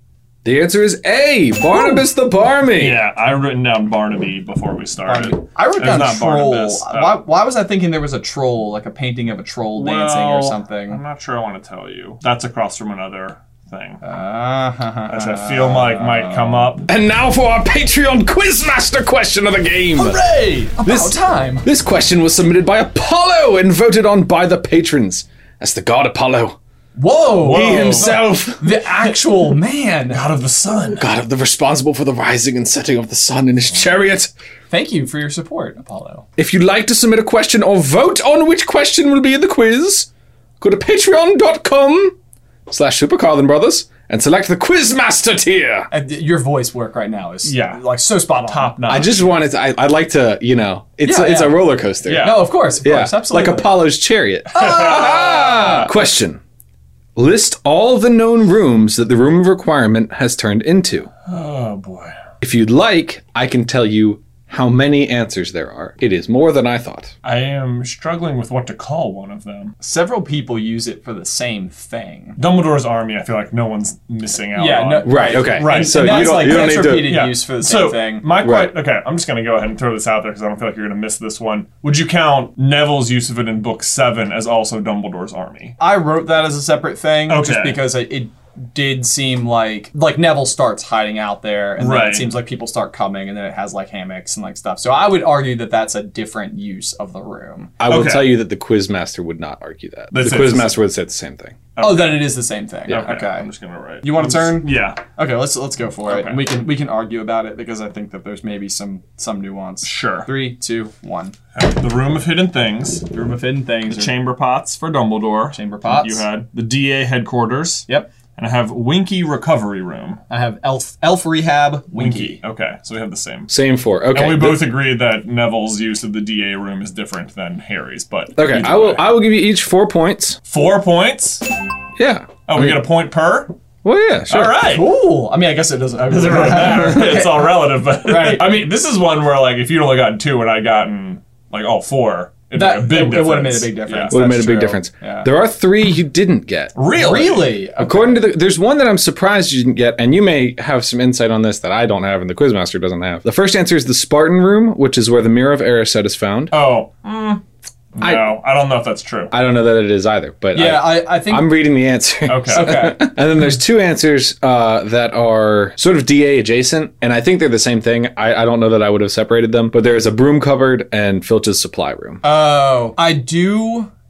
The answer is A. Barnabas the Barmy. Yeah, I've written down Barnaby before we started. I wrote uh, It's down not troll. Barnabas. Oh. Why, why was I thinking there was a troll, like a painting of a troll dancing or Well, something? I'm not sure I want to tell you. That's across from another thing. Uh-huh. Uh, Which I feel like might come up. And now for our Patreon Quizmaster question of the game. Hooray! About This- time. This question was submitted by Apollo and voted on by the patrons. That's the god Apollo. Whoa! He Oh. himself, The actual man. Out of the sun. god of the responsible for the rising and setting of the sun in his chariot. Thank you for your support, Apollo. If you'd like to submit a question or vote on which question will be in the quiz, go to patreon.com slash supercarlinbrothers and select the Quizmaster tier. And Uh, th- your voice work right now is Yeah. like so spot on. Top notch. I just wanted to, I, I'd like to, you know, it's, Yeah, a, it's yeah. a roller coaster. Yeah. No, Oh, of course, of course, absolutely. Ah! Like Apollo's chariot. Question. List all the known rooms that the room of requirement has turned into. oh boy. If you'd like, I can tell you how many answers there are. It is more than I thought. I am struggling with what to call one of them. Several people use it for the same thing. Dumbledore's army, I feel like no one's missing out Yeah, on. no, Right, okay. Right, So and you that's don't, like you don't that's need to. repeated use for the same so thing. my que- Right. okay, I'm just gonna go ahead and throw this out there because I don't feel like you're gonna miss this one. Would you count Neville's use of it in Book Seven as also Dumbledore's army? I wrote that as a separate thing, just Okay. because it, it did seem like like Neville starts hiding out there, and then it Right. seems like people start coming, and then it has like hammocks and like stuff. So I would argue that that's a different use of the room. I will Okay. tell you that the quizmaster would not argue that. That's the it. quizmaster would say the same thing. Oh, then it is the same thing. Okay. I'm just gonna write. You want to turn? Yeah, Okay, let's let's go for it. Okay. We can we can argue about it because I think that there's maybe some some nuance. sure. Three, two, one. The Room of Hidden Things, The room of hidden things. the Chamber Pots for Dumbledore, chamber pots. You had the DA headquarters, Yep. and I have Winky Recovery Room. I have elf elf rehab winky. Okay, so we have the same. Same four. Okay. And we th- both agree that Neville's use of the DA room is different than Harry's, but Okay, either I will. way. I will give you each four points. Four points. Yeah. Oh, we get a point per. Well, yeah, sure. All right. Ooh, I mean, I guess it doesn't. Doesn't really matter. It's all relative. But Right. I mean, this is one where like if you'd only gotten two and I gotten like all four, it'd That- be a big it- it difference. would've made a big difference. Would have made a That's big true. difference. Yeah. There are three you didn't get. Really? Really? According to the, there's one that I'm surprised you didn't get, and you may have some insight on this that I don't have and the Quizmaster doesn't have. The first answer is the Spartan Room, which is where the Mirror of Erised is found. Oh. mm, I- no, I, don't know if that's true. I don't know that it is either, but Yeah, I, I think. I, am reading the answer. okay. okay. And then there's two answers uh, that are sort of DA adjacent, and I think they're the same thing. I, I don't know that I would have separated them, but there is a broom cupboard and Filch's supply room. Oh, I do